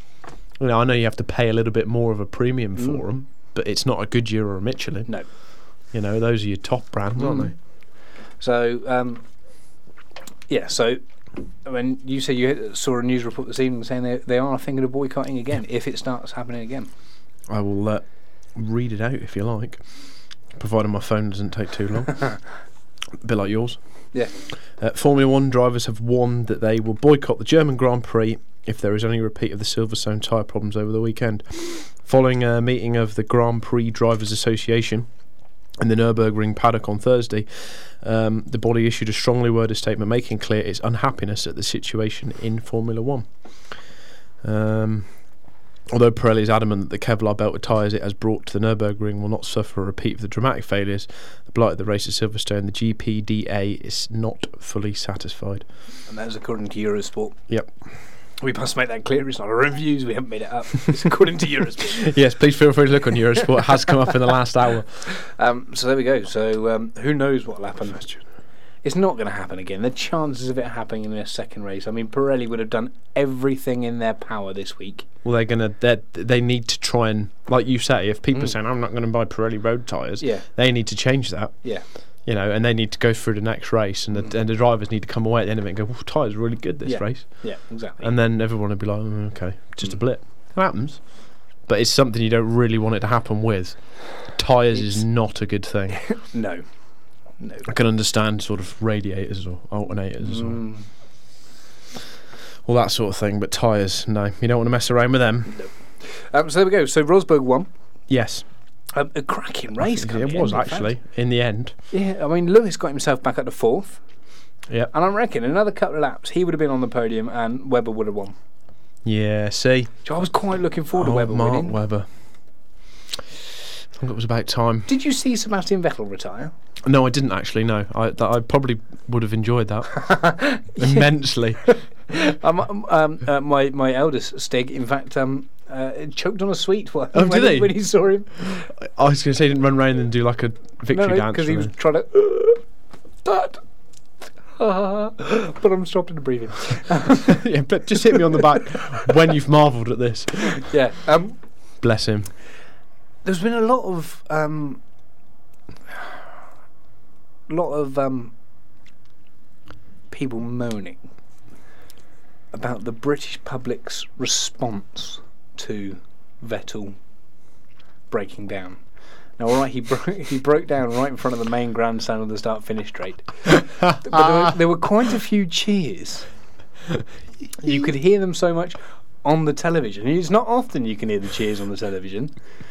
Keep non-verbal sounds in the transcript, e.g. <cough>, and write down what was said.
You know, I know you have to pay a little bit more of a premium for 'em, for them, but it's not a Goodyear or a Michelin. No. You know, those are your top brands, aren't Mm. So, um, yeah, so when you say you hit- saw a news report this evening saying they, they are thinking of boycotting again if it starts happening again. they? I will uh, read it out if you like, provided my phone doesn't take too long. a bit like yours. Yeah. Uh, Formula One drivers have warned that they will boycott the German Grand Prix if there is any repeat of the Silverstone tyre problems over the weekend. Following a meeting of the Grand Prix Drivers Association in the Nürburgring paddock on Thursday, um, the body issued a strongly worded statement making clear its unhappiness at the situation in Formula One. Um, although Pirelli is adamant that the Kevlar belt of tyres it has brought to the Nürburgring will not suffer a repeat of the dramatic failures that blighted the race at Silverstone, the GPDA is not fully satisfied. And that's according to Eurosport. Yep. We must make that clear. It's not a reviews. We haven't made it up. It's according <laughs> to Eurosport. <laughs> yes, please feel free to look on Eurosport. It has come up in the last hour. Um, so there we go. So um, who knows what'll happen? It's not going to happen again. The chances of it happening in a second race. I mean, Pirelli would have done everything in their power this week. Well, they're gonna they they need to try and like you say, if people are Mm. saying I'm not going to buy Pirelli road tyres, Yeah, they need to change that. yeah, You know, and they need to go through the next race, and the, Mm. and the drivers need to come away at the end of it and go, "Well, tyres are really good this Yeah. race," yeah, exactly. and then everyone would be like, "Mm, "Okay, just a Mm. blip." It happens, but it's something you don't really want it to happen with. Tyres It's- is not a good thing. no, no. I can understand sort of radiators or alternators or Mm, all that sort of thing, but tyres, no, you don't want to mess around with them. Um, so there we go. So Rosberg won. Yes, Um, a cracking I race. think coming it in, was in fact. actually in the end. Yeah, I mean Lewis got himself back up to fourth. Yep. And I reckon another couple of laps he would have been on the podium and Webber would have won. Yeah, see, So I was quite looking forward to Oh, Webber Mark winning. Webber. I think it was about time. Did you see Sebastian Vettel retire? No, I didn't actually. No, I that, I probably would have enjoyed that <laughs> immensely. um, um, um, uh, my my eldest Stig, in fact, um, uh, choked on a sweet one. Oh, when did he? he? When he saw him, I- I was going to say, didn't run round and do like a victory dance. because he or was anything. trying to. Dad. <laughs> but I'm stopping to breathing. <laughs> yeah, but just hit me on <laughs> the back when you've marvelled at this. Yeah. Um, Bless him. there's been a lot of um, lot of um, people moaning about the British public's response to Vettel breaking down. Now, all right, he broke <laughs> he broke down right in front of the main grandstand on the start finish straight, but there were, there were quite a few cheers. You could hear them so much on the television. It's not often you can hear the cheers on the television.